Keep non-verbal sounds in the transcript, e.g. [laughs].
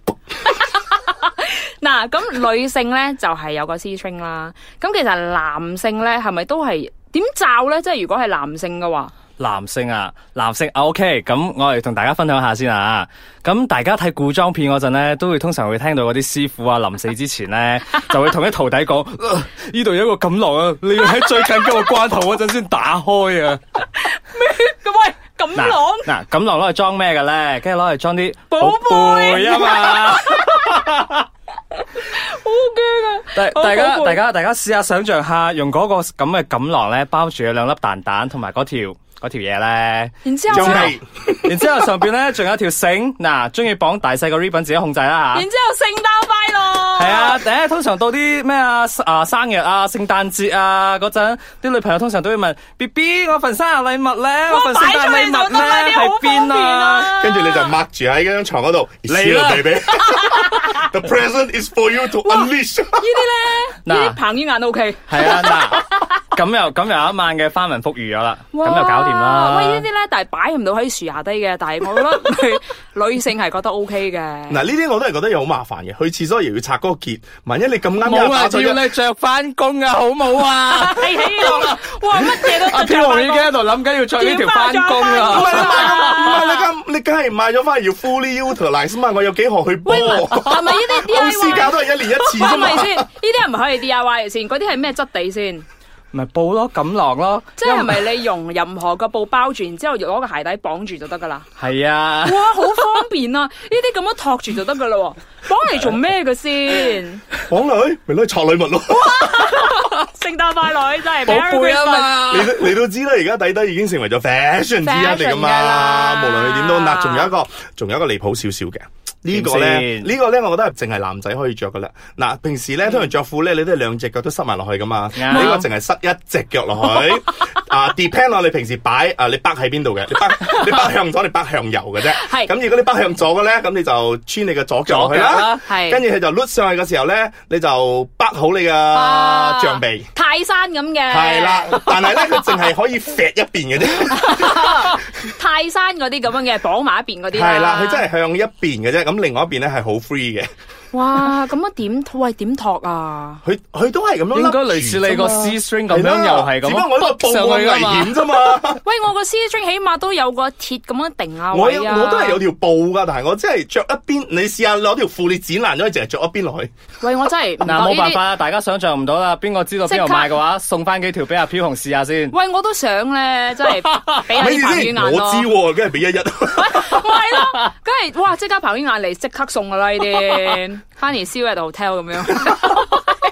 嗱，咁女性咧就係、有個 C string 啦。咁其實男性咧係咪都係點罩咧？即係如果係男性嘅話，男性啊，男性啊，OK，咁我嚟同大家分享下先啊。咁大家睇古裝片嗰陣咧，都會通常會聽到嗰啲師傅啊，臨死之前 [laughs] 咧，就會同啲徒弟講：呃呢度有一個錦囊啊，你要喺最近嗰個關頭嗰陣先打開啊。咁喂咁嗱朗。嗱，錦囊攞嚟裝咩嘅咧？跟住攞嚟裝啲寶貝啊嘛。 [laughs] 好驚啊！大好大家好攰大家大家試下想像下，用嗰個咁嘅錦囊咧包住有兩粒蛋蛋同埋嗰條嗰條嘢咧，然之後仲咧，係然之後上邊咧仲有條繩，嗱，中意綁大細個 ribbon 自己控制啦然嚇。之後聖誕快樂。係啊，誒通常到啲咩啊啊生日啊、聖誕節啊嗰陣，啲女朋友通常都會問 B B 我份生日禮物咧，我份聖誕禮物咧喺邊啊？跟住你就抹住喺張床嗰度，嚟啦 baby。The present is for you to unleash。呢啲咧，嗱呢啲彭于晏 O K。係啊，嗱，咁又咁又有一晚嘅翻雲覆雨咗啦，咁哇就搞掂啦。喂，呢啲咧，但係擺唔到喺樹下低嘅，但係我覺 [laughs] 得女女性係覺得 O K 嘅。！嗱呢啲我都係覺得又好麻煩嘅，去廁所又要拆嗰個結，萬一你咁啱冇又啊，打咗要一，你着翻工啊，好冇 [laughs] 啊哎呀，哇，乜嘢都阿着飘上我返已經工喺度諗緊要着呢條翻工唔係啦。你買 [laughs] 個啊唔係你梗你梗係買咗翻嚟要 fully utilize 嘛，我有幾何去 [laughs] 波？哎喂，係咪呢啲 D 公 I 司 Y？價都係一年一次啫嘛係咪。先？呢啲係咪可以 D I Y 嘅先？嗰啲係咩質地先？咪布咯，錦囊咯，即係咪你用任何個布包住，然之後攞個鞋底綁住就得噶啦？係啊。哇，好方便啊！呢啲咁樣托住就得噶啦喎，綁嚟做咩嘅先？講哎女咪攞去拆禮物咯。 [laughs] 聖誕快樂，真係寶 Merry 貝啊 Christmas！嘛，你都你都知啦，而家底底已經成為咗 fashion 之一嚟噶 Fashion 㗎啦嘛。無論你點都嗱，仲有一個，仲有一個離譜少少嘅。呢個咧，點先嗯呢個咧，我覺得淨係男仔可以着噶啦。嗱，平時咧通常着褲咧，你都係兩隻腳都塞埋落去噶嘛。啱呢個淨係塞一隻腳落 [laughs] 去。啊，depend on 你平時擺啊，你北喺邊度嘅？你 [laughs] 北你北向左，你北向右嘅啫。係咁如果你北向左嘅咧，咁你就穿你嘅左腳落去左腳啦啦。係跟住佢就碌上去嘅時候咧，你就北好你嘅象鼻。泰山咁 [laughs] 嘅，系啦，啊但係咧佢淨係可以揈一邊嘅 [laughs] 啫，泰山嗰啲咁樣嘅綁埋一邊嗰啲係啦，佢真係向一邊嘅啫，咁另外一邊咧係好 free 嘅，哇，咁樣點喂點托啊？佢佢都係咁樣，應該類似你個 C string 咁樣，係啦又係只不過咁我呢個樣報上案去危噶嘛。險啫 [laughs] 嘛，喂，我個 C string 起碼都有個鐵咁樣定啊我位有啊！我都係有條布噶，但係我真係着一邊，你試下攞條褲你剪爛咗，淨係着一邊落去，喂，我真係唔嗱，覺冇呢辦啲法啦，大家想象唔到啦。邊個知道邊即度刻買嘅話，送翻幾條俾阿飄紅試下先。喂，我都想咧，真係俾 [laughs] 下咪啲彭于先晏我咯知，喎，梗係俾一一， [laughs] 係咯，梗係哇！即刻彭于晏嚟，即刻送噶啦呢啲，Honey s e a l at hotel 咁樣，